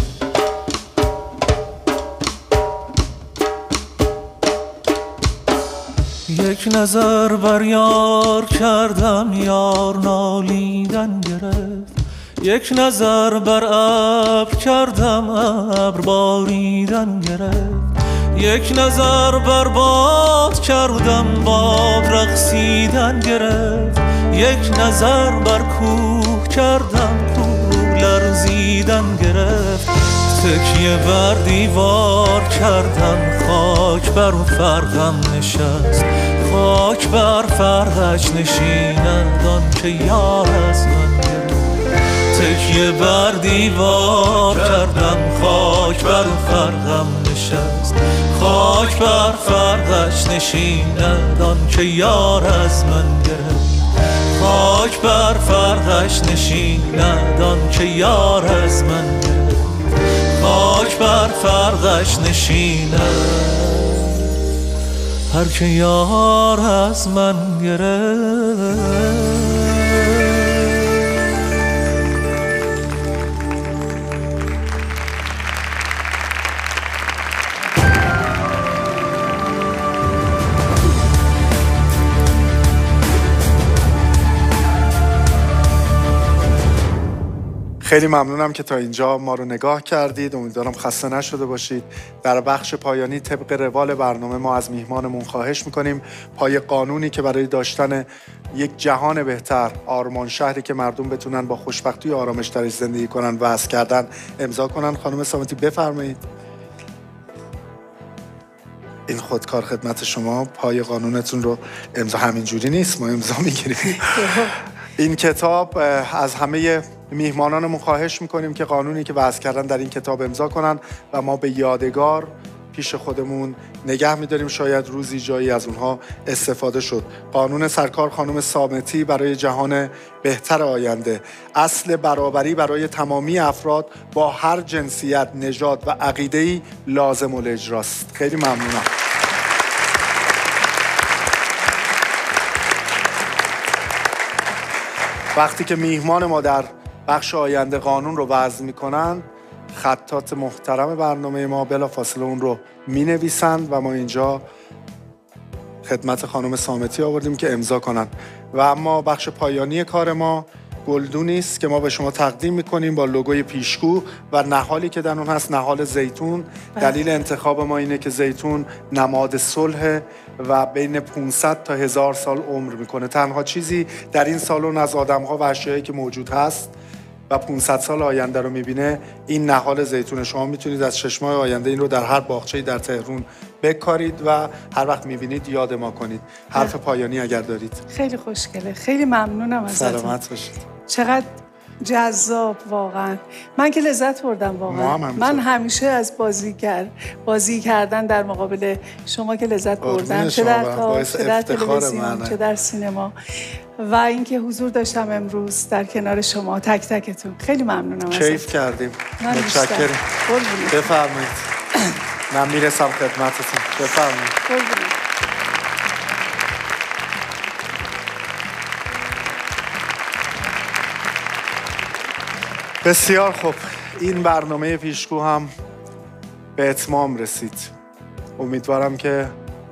یک نظر بر ابر کردم ابر باریدن گرفت. یک نظر بر باد کردم باد رقصیدن گرفت. یک نظر بر کوه کردم کوه لرزیدن گرفت. تکیه بر دیوار کردم خاک بر فرقم نشست. خاک بر فرقش نشیند آن که یار از من تکیه بر دیوار کردم خاک بر فرقم نشست. خاک بر فرقش نشیند آن که یار از من گرفت. خاک بر فرقش نشیند آن که یار از من گرفت. خاک بر فرقش نشیند. هر که یار از من گرفت. خیلی ممنونم که تا اینجا ما رو نگاه کردید. امیدوارم خسته نشده باشید. در بخش پایانی طبق روال برنامه ما از میهمانمون خواهش می‌کنیم. پای قانونی که برای داشتن یک جهان بهتر آرمان شهری که مردم بتونن با خوشبختی و آرامش درش زندگی کنن و از کردن امضا کنن. خانم سامتی بفرمایید. این خودکار خدمت شما پای قانونتون رو امضا همینجوری نیست. ما امضا می‌گیریم. این کتاب از همه میهمانانمون خواهش می‌کنیم که قانونی که وضع کردن در این کتاب امضا کنن و ما به یادگار پیش خودمون نگه میداریم. شاید روزی جایی از اونها استفاده شد. قانون سرکار خانم سامتی برای جهان بهتر آینده. اصل برابری برای تمامی افراد با هر جنسیت نژاد و عقیده‌ای لازم الاجراست خیلی ممنونم. وقتی که میهمان ما در بخش آینده قانون رو وضع می‌کنن خطات محترم برنامه ما بلا فاصله اون رو می نویسند و ما اینجا خدمت خانم سامتی آوردیم که امضا کنن. و اما بخش پایانی کار ما گلدونی است که ما به شما تقدیم می‌کنیم با لوگوی پیشگو و نهالی که در اون هست نهال زیتون. بله. دلیل انتخاب ما اینه که زیتون نماد صلح و بین 500 تا 1000 سال عمر می‌کنه. تنها چیزی در این سالن از آدمها و اشیایی که موجود هست و 500 سال آینده رو می‌بینه. این نهال زیتون. شما می‌تونید از شش ماه آینده این رو در هر باغچه‌ای در تهرون بکارید و هر وقت می‌بینید یاد ما کنید. حرف پایانی اگر دارید. خیلی خوشگله. خیلی ممنونم ازتون. سلامت باشید. چقدر جذاب واقعا. من که لذت بردم واقعا. من همیشه از بازی کرد بازی کردن در مقابل شما که لذت بردم. چه در چه در تلویزیون چه در سینما. و اینکه حضور داشتم امروز در کنار شما. تک تکتون. خیلی ممنونم کیف کردیم. متشکرم. بفرمایید. من می‌رسم خدمتتون. بفرمایید. بسیار خوب. این برنامه پیشگو هم به اتمام رسید. امیدوارم که